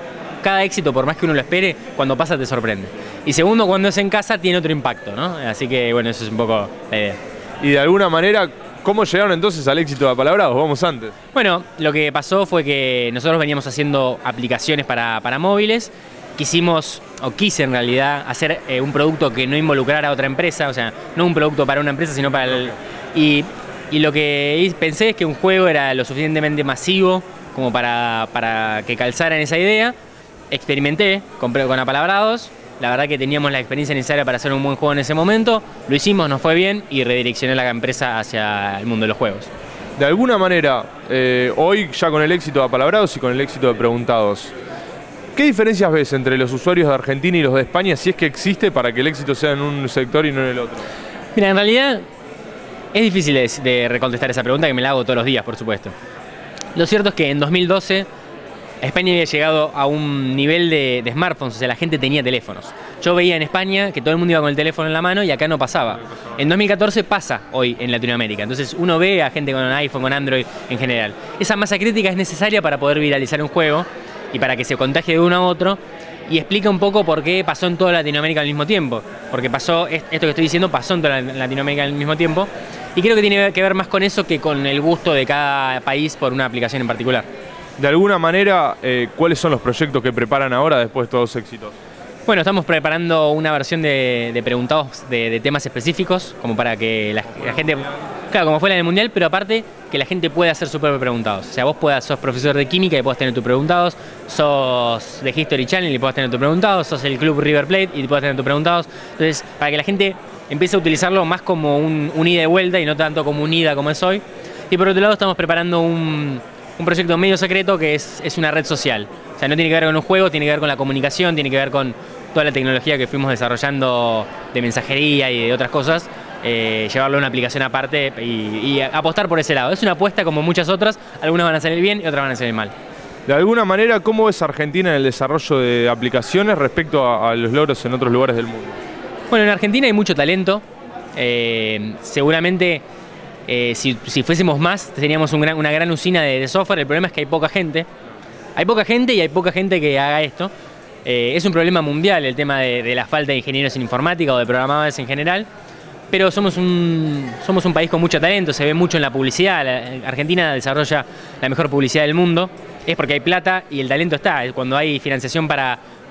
cada éxito, por más que uno lo espere, cuando pasa te sorprende. Y segundo, cuando es en casa tiene otro impacto, ¿no? Así que bueno, eso es un poco la idea. Y de alguna manera, ¿cómo llegaron entonces al éxito de Palabrados? Vamos antes. Bueno, lo que pasó fue que nosotros veníamos haciendo aplicaciones para, móviles. Quisimos, o quise en realidad, hacer eh, un producto que no involucrara a otra empresa, o sea, no un producto para una empresa, sino para el... Y, y lo que pensé es que un juego era lo suficientemente masivo como para, para que calzara en esa idea experimenté, compré con apalabrados, la verdad que teníamos la experiencia necesaria para hacer un buen juego en ese momento, lo hicimos, nos fue bien y redireccioné la empresa hacia el mundo de los juegos. De alguna manera, eh, hoy ya con el éxito de apalabrados y con el éxito de preguntados, ¿qué diferencias ves entre los usuarios de Argentina y los de España si es que existe para que el éxito sea en un sector y no en el otro? Mira, en realidad es difícil de, de recontestar esa pregunta que me la hago todos los días, por supuesto. Lo cierto es que en 2012 España había llegado a un nivel de, smartphones, o sea, la gente tenía teléfonos. Yo veía en España que todo el mundo iba con el teléfono en la mano y acá no pasaba. En 2014 pasa hoy en Latinoamérica, entonces uno ve a gente con iPhone, con Android en general. Esa masa crítica es necesaria para poder viralizar un juego y para que se contagie de uno a otro y explica un poco por qué pasó en toda Latinoamérica al mismo tiempo. Porque pasó, esto que estoy diciendo pasó en toda Latinoamérica al mismo tiempo. Y creo que tiene que ver más con eso que con el gusto de cada país por una aplicación en particular de alguna manera, eh, ¿cuáles son los proyectos que preparan ahora después de todos éxitos? Bueno, estamos preparando una versión de, preguntados de, temas específicos, como para que la, gente, claro, como fue la del Mundial, pero aparte que la gente pueda hacer sus propios preguntados. O sea, vos puedas, sos profesor de química y puedas tener tus preguntados, sos de History Channel y puedas tener tus preguntados, sos el club River Plate y puedas tener tus preguntados. Entonces, para que la gente empiece a utilizarlo más como un, un ida y vuelta y no tanto como un ida como es hoy. Y por otro lado, estamos preparando un, un proyecto medio secreto que es, es una red social. O sea, no tiene que ver con un juego, tiene que ver con la comunicación, tiene que ver con toda la tecnología que fuimos desarrollando de mensajería y de otras cosas, eh, llevarlo a una aplicación aparte y, apostar por ese lado. Es una apuesta como muchas otras, algunas van a salir bien y otras van a salir mal. De alguna manera, ¿cómo es Argentina en el desarrollo de aplicaciones respecto a, los logros en otros lugares del mundo? Bueno, en Argentina hay mucho talento. Eh, seguramente eh, si, fuésemos más, teníamos una gran usina de, software. El problema es que hay poca gente. Hay poca gente y hay poca gente que haga esto. Eh, es un problema mundial el tema de, la falta de ingenieros en informática o de programadores en general. Pero somos un, somos un país con mucho talento, se ve mucho en la publicidad. Argentina desarrolla la mejor publicidad del mundo. Es porque hay plata y el talento está. Cuando hay financiación para,